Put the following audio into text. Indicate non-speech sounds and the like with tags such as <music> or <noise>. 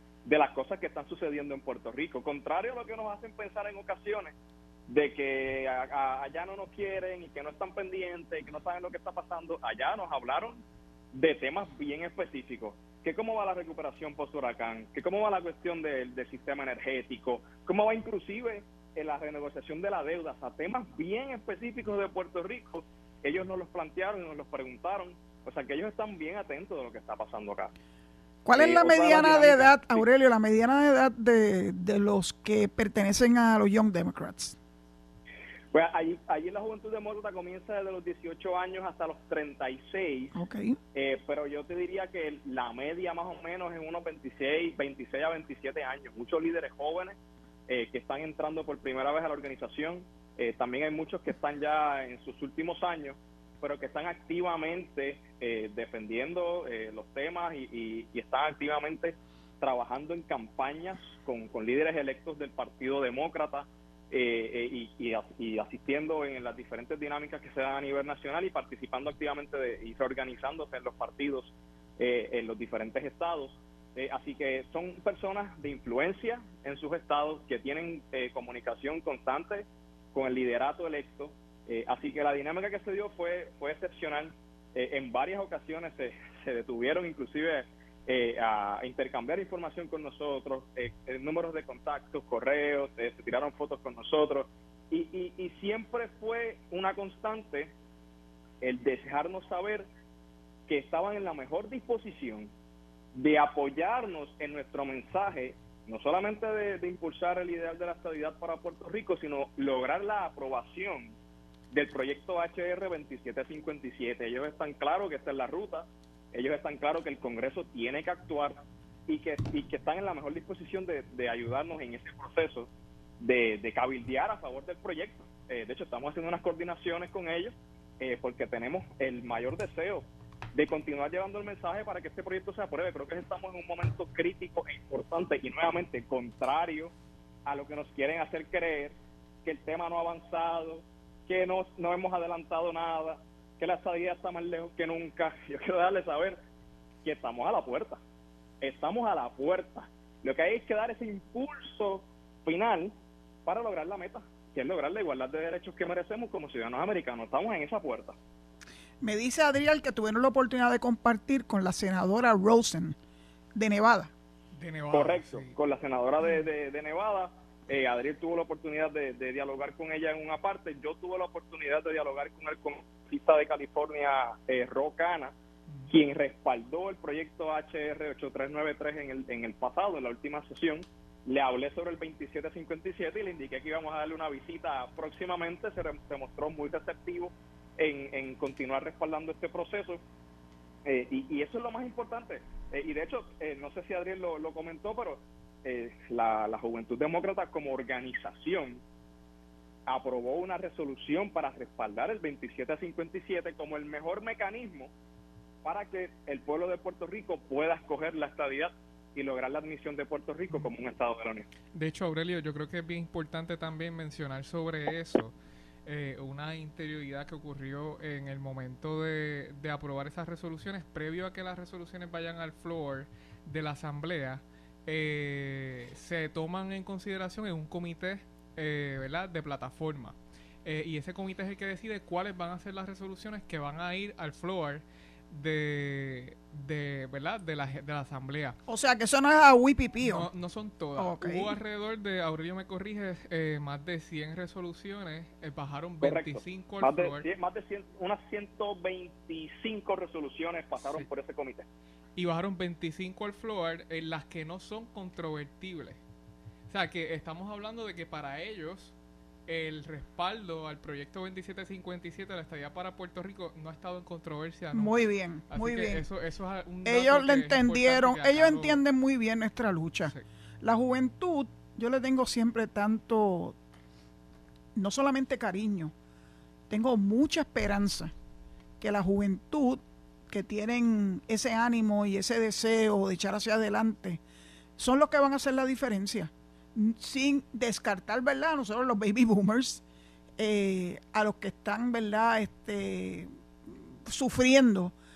de las cosas que están sucediendo en Puerto Rico. Contrario a lo que nos hacen pensar en ocasiones de que allá no nos quieren y que no están pendientes y que no saben lo que está pasando, allá nos hablaron de temas bien específicos. Que cómo va la recuperación post-huracán, que cómo va la cuestión del, sistema energético, cómo va inclusive en la renegociación de la deuda, o sea, temas bien específicos de Puerto Rico, ellos nos los plantearon y nos los preguntaron, o sea que ellos están bien atentos de lo que está pasando acá. ¿Cuál es la mediana de edad, Aurelio, la mediana de edad de, de los que pertenecen a los Young Democrats? Pues allí, allí la juventud demócrata comienza desde los 18 años hasta los 36. Okay. Eh, pero yo te diría que la media más o menos es unos 26, 26 a 27 años. Muchos líderes jóvenes eh, que están entrando por primera vez a la organización. Eh, también hay muchos que están ya en sus últimos años, pero que están activamente defendiendo los temas y, y, están activamente trabajando en campañas con, con líderes electos del Partido Demócrata eh, eh, y, asistiendo en las diferentes dinámicas que se dan a nivel nacional y participando activamente de, y reorganizándose en los partidos eh, en los diferentes estados. así que son personas de influencia en sus estados que tienen comunicación constante con el liderato electo. Así que la dinámica que se dio fue, fue excepcional. en varias ocasiones se, <laughs> se detuvieron inclusive eh, a intercambiar información con nosotros, eh, números de contactos, correos, eh, se tiraron fotos con nosotros y, y, siempre fue una constante el dejarnos saber que estaban en la mejor disposición de apoyarnos en nuestro mensaje, no solamente de, de, impulsar el ideal de la estabilidad para Puerto Rico, sino lograr la aprobación del proyecto HR 2757. Ellos están claros que esta es la ruta, ellos están claros que el Congreso tiene que actuar y que, y que están en la mejor disposición de, ayudarnos en ese proceso de, cabildear a favor del proyecto. Eh, de hecho, estamos haciendo unas coordinaciones con ellos eh, porque tenemos el mayor deseo de continuar llevando el mensaje para que este proyecto se apruebe. Creo que estamos en un momento crítico e importante y nuevamente contrario a lo que nos quieren hacer creer, que el tema no ha avanzado, que no, no hemos adelantado nada que la estadía está más lejos que nunca. <laughs> Yo quiero darle saber que estamos a la puerta. Estamos a la puerta. Lo que hay es que dar ese impulso final para lograr la meta, que es lograr la igualdad de derechos que merecemos como ciudadanos americanos. Estamos en esa puerta. Me dice Adriel que tuvieron la oportunidad de compartir con la senadora Rosen de Nevada. De Nevada Correcto, con la senadora de, de Nevada eh, Adriel tuvo la oportunidad de, dialogar con ella en una parte. Yo tuve la oportunidad de dialogar con el congresista de California, eh, Rocana, quien respaldó el proyecto HR 8393 en el, en el pasado, en la última sesión. Le hablé sobre el 2757 y le indiqué que íbamos a darle una visita próximamente. Se, mostró muy receptivo en, en, continuar respaldando este proceso. Eh, y, eso es lo más importante. Eh, y de hecho, no sé si Adriel lo, lo comentó, pero eh, la, Juventud Demócrata como organización aprobó una resolución para respaldar el 2757 como el mejor mecanismo para que el pueblo de Puerto Rico pueda escoger la estadidad y lograr la admisión de Puerto Rico como un Estado de la Unión. De hecho, Aurelio, yo creo que es bien importante también mencionar sobre eso eh, una interioridad que ocurrió en el momento de, de aprobar esas resoluciones, previo a que las resoluciones vayan al floor de la Asamblea eh, se toman en consideración en un comité eh, ¿verdad? de plataforma. Eh, y ese comité es el que decide cuáles van a ser las resoluciones que van a ir al floor de, de ¿verdad? De la, de la asamblea. O sea, que eso no es a Wipipío. No, no son todas. Hubo alrededor de, Aurelio me corrige, eh, más de 100 resoluciones, bajaron 25 al más floor. De, más de 100, unas 125 resoluciones pasaron por ese comité y bajaron 25 al floor en las que no son controvertibles. O sea, que estamos hablando de que para ellos el respaldo al proyecto 2757 de la estadía para Puerto Rico no ha estado en controversia. Muy bien, muy bien. ellos le entendieron, ellos entienden muy bien nuestra lucha. La juventud, yo le tengo siempre tanto, no solamente cariño, tengo mucha esperanza que la juventud que tienen ese ánimo y ese deseo de echar hacia adelante, son los que van a hacer la diferencia. Sin descartar, ¿verdad? Nosotros los baby boomers, eh, a los que están, ¿verdad? Este, sufriendo